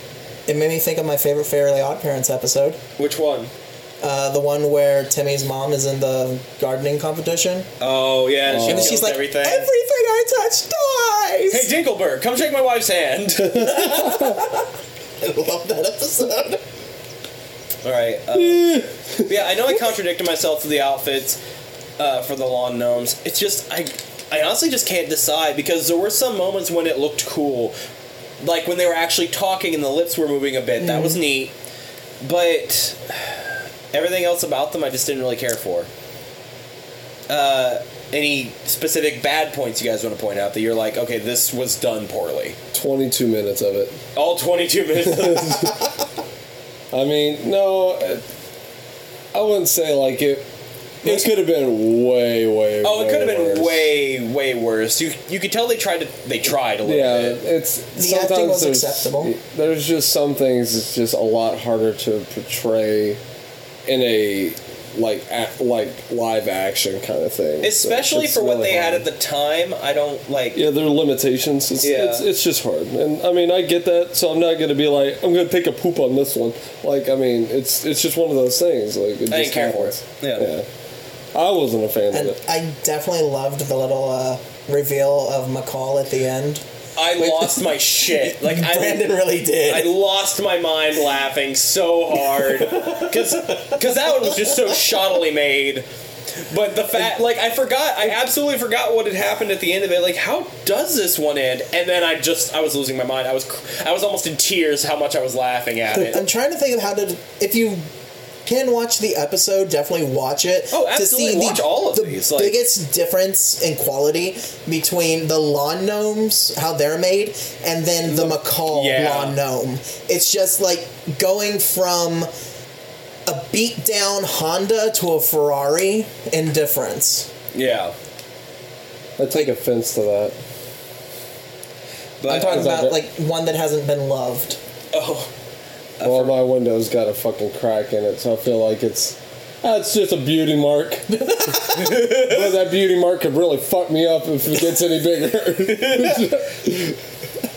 It made me think of my favorite Fairly Odd Parents episode, which one? uh, the one where Timmy's mom is in the gardening competition, Oh yeah, and she and kills she's like, everything. "Everything I touch dies." hey Dinkelberg, come shake my wife's hand. I love that episode. All right. Uh, yeah, I know I contradicted myself for the outfits uh, for the lawn gnomes. It's just I, I honestly just can't decide because there were some moments when it looked cool, like when they were actually talking and the lips were moving a bit. That was neat, but everything else about them I just didn't really care for. Uh, any specific bad points you guys want to point out that you're like, okay, this was done poorly? Twenty-two minutes of it. All 22 minutes. I mean, no, it- I wouldn't say like it. It could have been way, way. Oh, it way could have been worse. way, way worse. You you could tell they tried to they tried a little Yeah, bit. it's The acting sometimes was there's, acceptable. There's just some things it's just a lot harder to portray in a like act, like live action kind of thing. So Especially it's for what really they had at hard. the time, I don't like. yeah, there are limitations. It's, Yeah. it's it's just hard, and I mean I get that. So I'm not gonna be like I'm gonna take a poop on this one. Like I mean it's it's just one of those things. Like it I didn't just care for happens. it. Yeah. I wasn't a fan And of it. I definitely loved the little uh, reveal of McCall at the end. I lost my shit. Like Brandon I. really did. I lost my mind laughing so hard because that one was just so shoddily made. But the fact, like, I forgot, I absolutely forgot what had happened at the end of it. Like, how does this one end? And then I just, I was losing my mind. I was, cr- I was almost in tears how much I was laughing at it. I'm trying to think of how to. If you can watch the episode, definitely watch it. Oh, to absolutely, see watch the, all of the these, like- biggest difference in quality between the lawn gnomes, how they're made, and then the McCall Yeah. lawn gnome. It's just like going from a beat down Honda to a Ferrari in difference. Yeah. I take offense to that. But, I'm talking Is that about it? like one that hasn't been loved. Oh, Well, my window's got a fucking crack in it, so I feel like it's that's just a beauty mark. but that beauty mark could really fuck me up if it gets any bigger.